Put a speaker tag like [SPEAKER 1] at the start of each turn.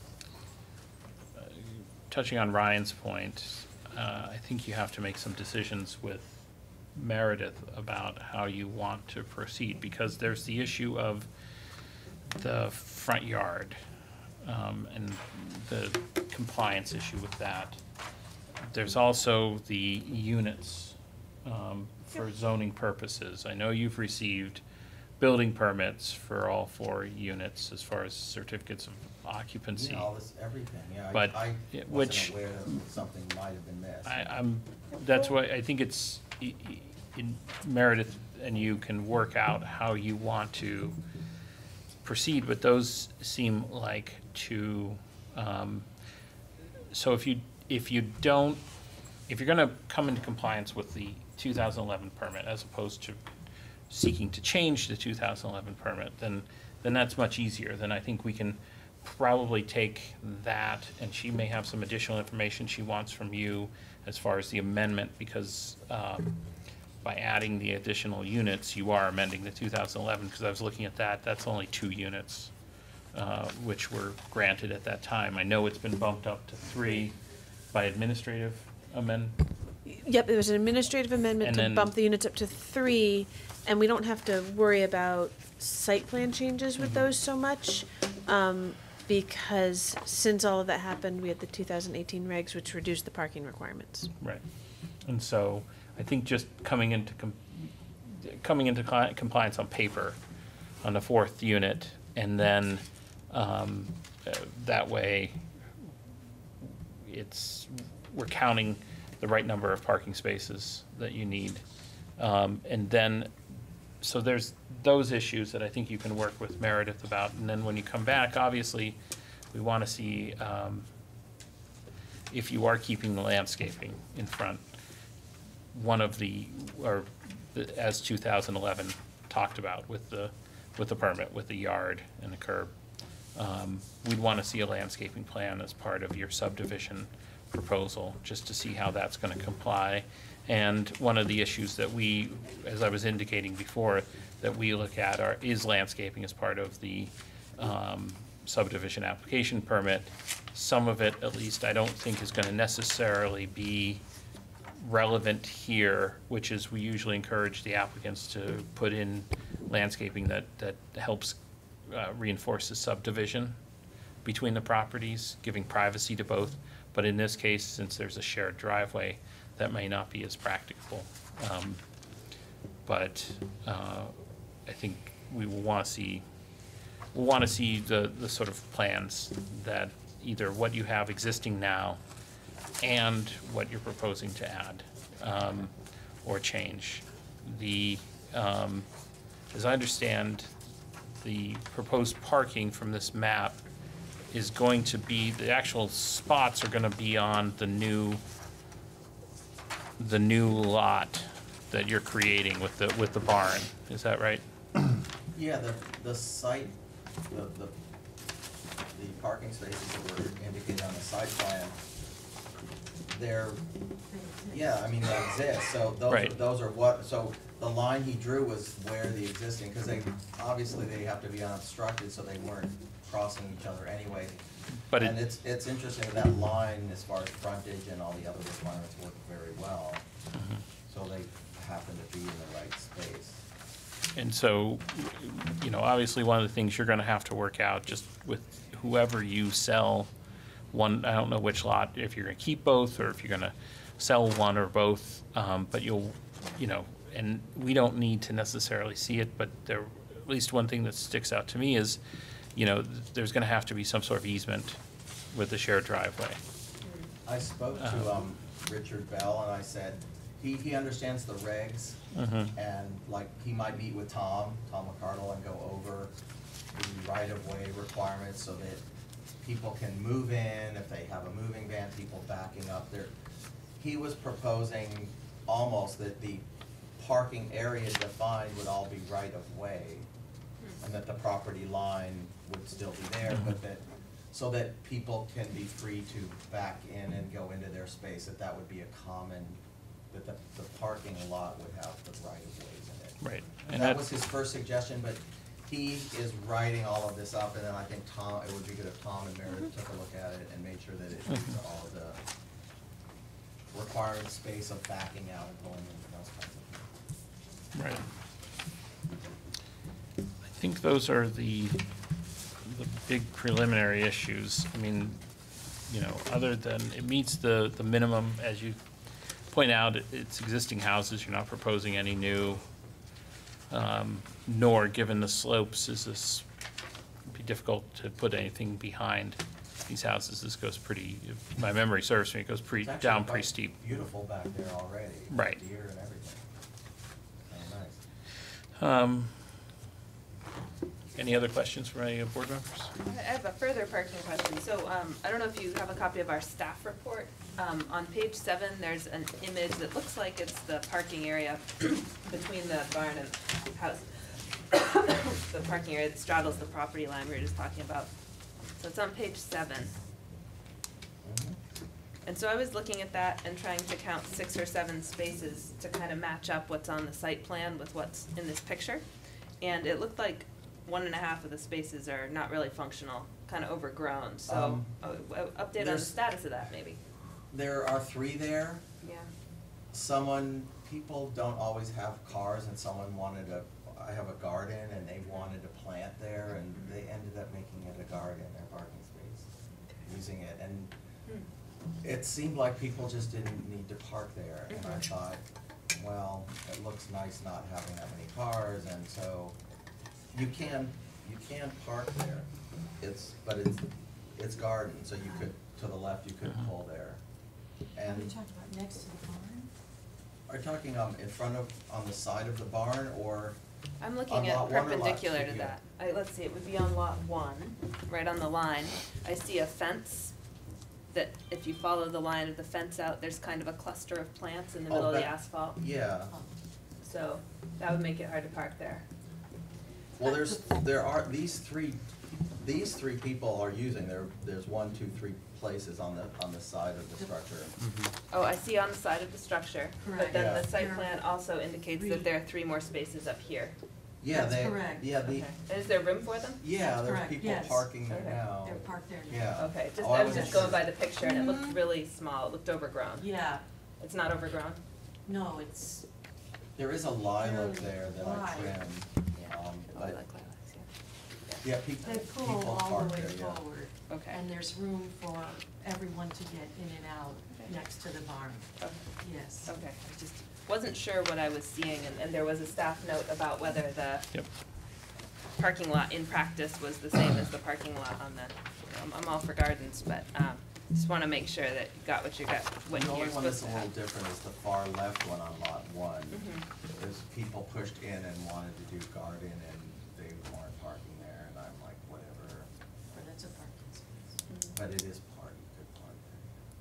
[SPEAKER 1] Touching on Ryan's point, uh, I think you have to make some decisions with Meredith about how you want to proceed, because there's the issue of the front yard, um, and the compliance issue with that. There's also the units, um, for zoning purposes. I know you've received building permits for all four units as far as certificates of occupancy.
[SPEAKER 2] Yeah, all this, everything, yeah. I-
[SPEAKER 1] But,
[SPEAKER 2] I
[SPEAKER 1] yeah,
[SPEAKER 2] wasn't
[SPEAKER 1] which-
[SPEAKER 2] aware that something might have been missed.
[SPEAKER 1] I, I'm, that's why, I think it's, i- i- in Meredith and you can work out how you want to proceed, but those seem like to, um, so if you, if you don't, if you're gonna come into compliance with the two thousand eleven permit as opposed to seeking to change the two thousand eleven permit, then, then that's much easier, then I think we can probably take that, and she may have some additional information she wants from you as far as the amendment, because, um, by adding the additional units, you are amending the two thousand eleven, because I was looking at that, that's only two units, uh, which were granted at that time. I know it's been bumped up to three by administrative amend,
[SPEAKER 3] Yep, there was an administrative amendment
[SPEAKER 1] And
[SPEAKER 3] to
[SPEAKER 1] then-
[SPEAKER 3] bump the units up to three, and we don't have to worry about site plan changes with those so much. Um, because since all of that happened, we had the two thousand eighteen regs, which reduced the parking requirements.
[SPEAKER 1] Right. And so I think just coming into, com- coming into cli- compliance on paper on the fourth unit, and then um, uh, that way it's, we're counting the right number of parking spaces that you need. Um, And then, so there's those issues that I think you can work with Meredith about. And then when you come back, obviously, we want to see um, if you are keeping the landscaping in front, one of the, or the- as 2011 talked about with the, with the permit, with the yard and the curb, um, we'd want to see a landscaping plan as part of your subdivision proposal, just to see how that's going to comply. And one of the issues that we, as I was indicating before, that we look at are, is landscaping as part of the um, subdivision application permit. Some of it, at least, I don't think is going to necessarily be relevant here, which is we usually encourage the applicants to put in landscaping that, that helps uh, reinforce the subdivision between the properties, giving privacy to both. But in this case, since there's a shared driveway, that may not be as practicable. Um, But uh, I think we will want to see, we'll want to see the, the sort of plans that either what you have existing now and what you're proposing to add um, or change. The, um, as I understand, the proposed parking from this map is going to be, the actual spots are gonna be on the new, the new lot that you're creating with the, with the barn. Is that right?
[SPEAKER 2] Yeah, the, the site, the, the, the parking spaces that were indicated on the site plan, they're, yeah, I mean, they exist, so those are,
[SPEAKER 1] Right.
[SPEAKER 2] those are what, so the line he drew was where the existing, cause they, obviously they have to be unobstructed, so they weren't crossing each other anyway.
[SPEAKER 1] But it-
[SPEAKER 2] And it's, it's interesting, that line, as far as frontage and all the other requirements work very well,
[SPEAKER 1] Mm-hmm.
[SPEAKER 2] so they happen to be in the right space.
[SPEAKER 1] And so, you know, obviously, one of the things you're gonna have to work out, just with whoever you sell one, I don't know which lot, if you're gonna keep both, or if you're gonna sell one or both, um, but you'll, you know, and we don't need to necessarily see it, but there, at least one thing that sticks out to me is, you know, there's gonna have to be some sort of easement with the shared driveway.
[SPEAKER 2] I spoke to,
[SPEAKER 1] Uh-huh.
[SPEAKER 2] um, Richard Bell and I said, he, he understands the regs.
[SPEAKER 1] Mhm.
[SPEAKER 2] And like, he might meet with Tom, Tom McArdle, and go over the right-of-way requirements so that people can move in, if they have a moving van, people backing up there. He was proposing almost that the parking area defined would all be right-of-way. And that the property line would still be there, mm-hmm. but that, so that people can be free to back in and go into their space, that that would be a common, that the, the parking lot would have the right-of-ways in it.
[SPEAKER 1] Right, and
[SPEAKER 2] That was his first suggestion, but he is writing all of this up, and then I think Tom, it would be good if Tom and Meredith mm-hmm. took a look at it and made sure that it mm-hmm. meets all of the required space of backing out and going in and those kinds of things.
[SPEAKER 1] Right. I think those are the, the big preliminary issues. I mean, you know, other than, it meets the, the minimum, as you point out, it- it's existing houses, you're not proposing any new. um, Nor, given the slopes, is this, be difficult to put anything behind these houses. This goes pretty, if my memory serves me, it goes pretty,
[SPEAKER 2] It's actually
[SPEAKER 1] down
[SPEAKER 2] quite
[SPEAKER 1] pretty steep.
[SPEAKER 2] Beautiful back there already.
[SPEAKER 1] Right.
[SPEAKER 2] Deer and everything. Oh, nice.
[SPEAKER 1] Um, Any other questions from any board members?
[SPEAKER 4] I have a further parking question. So, um, I don't know if you have a copy of our staff report. Um, on page seven, there's an image that looks like it's the parking area between the barn and the house. The parking area that straddles the property line we were just talking about. So it's on page seven. And so I was looking at that and trying to count six or seven spaces to kind of match up what's on the site plan with what's in this picture. And it looked like one and a half of the spaces are not really functional, kind of overgrown, so,
[SPEAKER 2] Um,
[SPEAKER 4] uh, update on the
[SPEAKER 2] there's-
[SPEAKER 4] status of that, maybe?
[SPEAKER 2] There are three there.
[SPEAKER 4] Yeah.
[SPEAKER 2] Someone, people don't always have cars and someone wanted a, I have a garden and they wanted to plant there and they ended up making it a garden, their parking space, using it. And
[SPEAKER 4] Hmm.
[SPEAKER 2] it seemed like people just didn't need to park there. And I
[SPEAKER 4] Mhm.
[SPEAKER 2] thought, well, it looks nice not having that many cars and so you can, you can park there. It's, but it's, it's garden, so you could, to the left, you could
[SPEAKER 1] Mhm.
[SPEAKER 2] pull there.
[SPEAKER 5] Are
[SPEAKER 2] And
[SPEAKER 5] you talking about next to the barn?
[SPEAKER 2] are you talking um in front of, on the side of the barn or?
[SPEAKER 4] I'm
[SPEAKER 2] On
[SPEAKER 4] looking at
[SPEAKER 2] one or lot
[SPEAKER 4] perpendicular to
[SPEAKER 2] Yeah.
[SPEAKER 4] that. I, let's see, it would be on lot one, right on the line. I see a fence that if you follow the line of the fence out, there's kind of a cluster of plants in the
[SPEAKER 2] Oh,
[SPEAKER 4] middle of the
[SPEAKER 2] that-
[SPEAKER 4] asphalt.
[SPEAKER 2] Yeah,
[SPEAKER 4] So that would make it hard to park there.
[SPEAKER 2] Well, there's, there are, these three, these three people are using, there, there's one, two, three places on the, on the side of the structure.
[SPEAKER 4] Oh, I see on the side of the structure, but
[SPEAKER 5] Correct.
[SPEAKER 4] then
[SPEAKER 2] Yeah.
[SPEAKER 4] the site plan also indicates
[SPEAKER 5] three.
[SPEAKER 4] that there are three more spaces up here.
[SPEAKER 2] Yeah,
[SPEAKER 5] That's
[SPEAKER 2] they,
[SPEAKER 5] correct.
[SPEAKER 2] yeah, the,
[SPEAKER 4] Okay. And is there room for them?
[SPEAKER 2] yeah,
[SPEAKER 5] That's
[SPEAKER 2] there's
[SPEAKER 5] correct,
[SPEAKER 2] people
[SPEAKER 5] yes.
[SPEAKER 2] parking there
[SPEAKER 4] Okay.
[SPEAKER 2] now.
[SPEAKER 5] They're parked there now.
[SPEAKER 2] Yeah.
[SPEAKER 4] Okay, just,
[SPEAKER 2] Oh, I
[SPEAKER 4] I was just going by the picture and it looked
[SPEAKER 5] Mhm.
[SPEAKER 4] really small, it looked overgrown.
[SPEAKER 5] Yeah,
[SPEAKER 4] It's not overgrown?
[SPEAKER 5] no, it's,
[SPEAKER 2] There is a lilac
[SPEAKER 5] Fairly
[SPEAKER 2] there that I
[SPEAKER 5] wide.
[SPEAKER 2] trimmed,
[SPEAKER 4] Yeah. I
[SPEAKER 2] but,
[SPEAKER 4] like lilacs, yeah.
[SPEAKER 2] yeah, people,
[SPEAKER 5] they
[SPEAKER 2] people
[SPEAKER 5] pull all
[SPEAKER 2] park
[SPEAKER 5] the way
[SPEAKER 2] there, yeah.
[SPEAKER 5] forward.
[SPEAKER 4] Okay.
[SPEAKER 5] And there's room for everyone to get in and out
[SPEAKER 4] Okay.
[SPEAKER 5] next to the barn,
[SPEAKER 4] Okay.
[SPEAKER 5] yes.
[SPEAKER 4] Okay, I just wasn't sure what I was seeing, and, and there was a staff note about whether the
[SPEAKER 1] Yep.
[SPEAKER 4] parking lot in practice was the same as the parking lot on the, I'm, I'm all for gardens, but, um, just wanna make sure that you got what you got, what
[SPEAKER 2] The
[SPEAKER 4] you're
[SPEAKER 2] only one that's
[SPEAKER 4] supposed
[SPEAKER 2] a
[SPEAKER 4] to
[SPEAKER 2] little
[SPEAKER 4] have.
[SPEAKER 2] different is the far left one on lot one.
[SPEAKER 4] Mhm.
[SPEAKER 2] There's people pushed in and wanted to do garden and they weren't parking there and I'm like, whatever.
[SPEAKER 5] Or that's a parking space.
[SPEAKER 4] Mhm.
[SPEAKER 2] But it is part, you could park